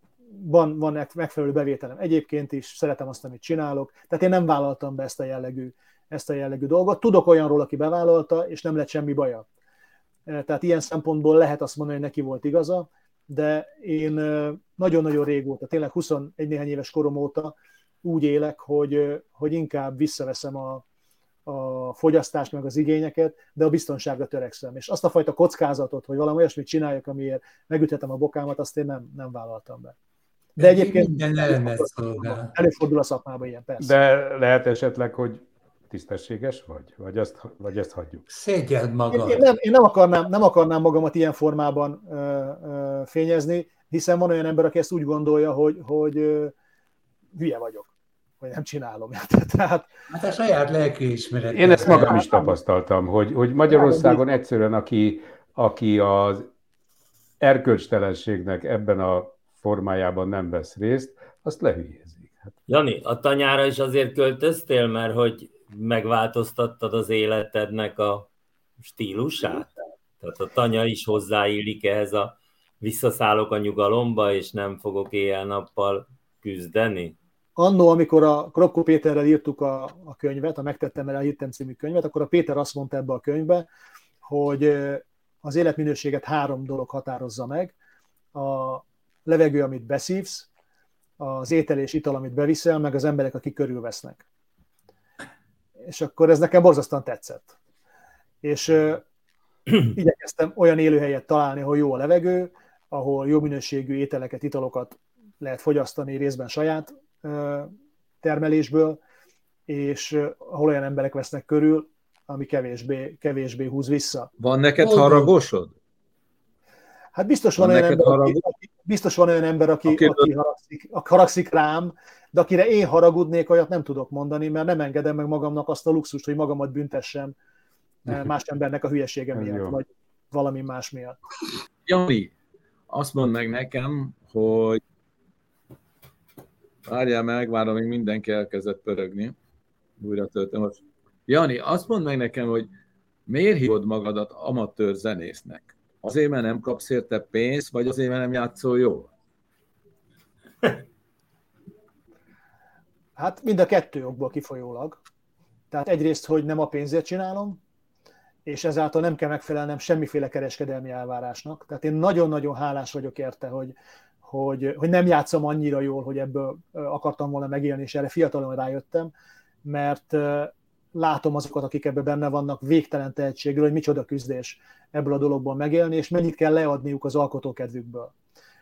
van, van megfelelő bevételem egyébként is, szeretem azt, amit csinálok, tehát én nem vállaltam be ezt a jellegű, ezt a jellegű dolgot. Tudok olyanról, aki bevállalta, és nem lett semmi baja. Tehát ilyen szempontból lehet azt mondani, hogy neki volt igaza, de én nagyon-nagyon régóta, tényleg 21 néhány éves korom óta úgy élek, hogy, hogy inkább visszaveszem a, a fogyasztást, meg az igényeket, de a biztonságra törekszem. És azt a fajta kockázatot, hogy valami olyasmit csináljak, amiért megüthetem a bokámat, azt én nem, nem vállaltam be. De, egyébként minden előfordul, előfordul a szakmában ilyen, persze. De lehet esetleg, hogy tisztességes vagy? Vagy, azt, vagy ezt hagyjuk? Szégyeld Én, magad. én, nem, én nem, akarnám, nem akarnám magamat ilyen formában ö, ö, fényezni, hiszen van olyan ember, aki ezt úgy gondolja, hogy, hogy ö, hülye vagyok, hogy nem csinálom. Tehát, Hát a saját lelkiismeret. Én ezt magam is tapasztaltam, hogy, hogy Magyarországon egyszerűen, aki, aki az erkölcstelenségnek ebben a formájában nem vesz részt, azt lehülyézik. Hát, Jani, a tanyára is azért költöztél, mert hogy megváltoztattad az életednek a stílusát? Tehát a tanya is hozzáillik ehhez a visszaszállok a nyugalomba, és nem fogok éjjel-nappal küzdeni? annó, amikor a Kropko Péterrel írtuk a, a könyvet, a Megtettem el hittem című könyvet, akkor a Péter azt mondta ebbe a könyvbe, hogy az életminőséget három dolog határozza meg. A levegő, amit beszívsz, az étel és ital, amit beviszel, meg az emberek, akik körülvesznek. És akkor ez nekem borzasztóan tetszett. És ö, igyekeztem olyan élőhelyet találni, ahol jó a levegő, ahol jó minőségű ételeket, italokat lehet fogyasztani részben saját ö, termelésből, és ö, ahol olyan emberek vesznek körül, ami kevésbé, kevésbé húz vissza. Van neked haragosod? Hát biztos van, Van olyan neked ember, aki, biztos van olyan ember, aki, Akiből- aki haragszik, aki haragszik rám, de akire én haragudnék, olyat nem tudok mondani, mert nem engedem meg magamnak azt a luxust, hogy magamat büntessem eh, más embernek a hülyesége miatt, vagy valami más miatt. Jani, azt mondd meg nekem, hogy várjál meg, várom, még mindenki elkezdett pörögni. Újra töltöm most. Jani, azt mondd meg nekem, hogy miért hívod magadat amatőr zenésznek? Azért, mert nem kapsz érte pénzt, vagy azért, mert nem játszol jól? Hát mind a kettő okból kifolyólag. Tehát egyrészt, hogy nem a pénzért csinálom, és ezáltal nem kell megfelelnem semmiféle kereskedelmi elvárásnak. Tehát én nagyon-nagyon hálás vagyok érte, hogy, hogy, hogy nem játszom annyira jól, hogy ebből akartam volna megélni, és erre fiatalon rájöttem, mert látom azokat, akik ebben benne vannak, végtelen tehetségről, hogy micsoda küzdés ebből a dologból megélni, és mennyit kell leadniuk az alkotókedvükből.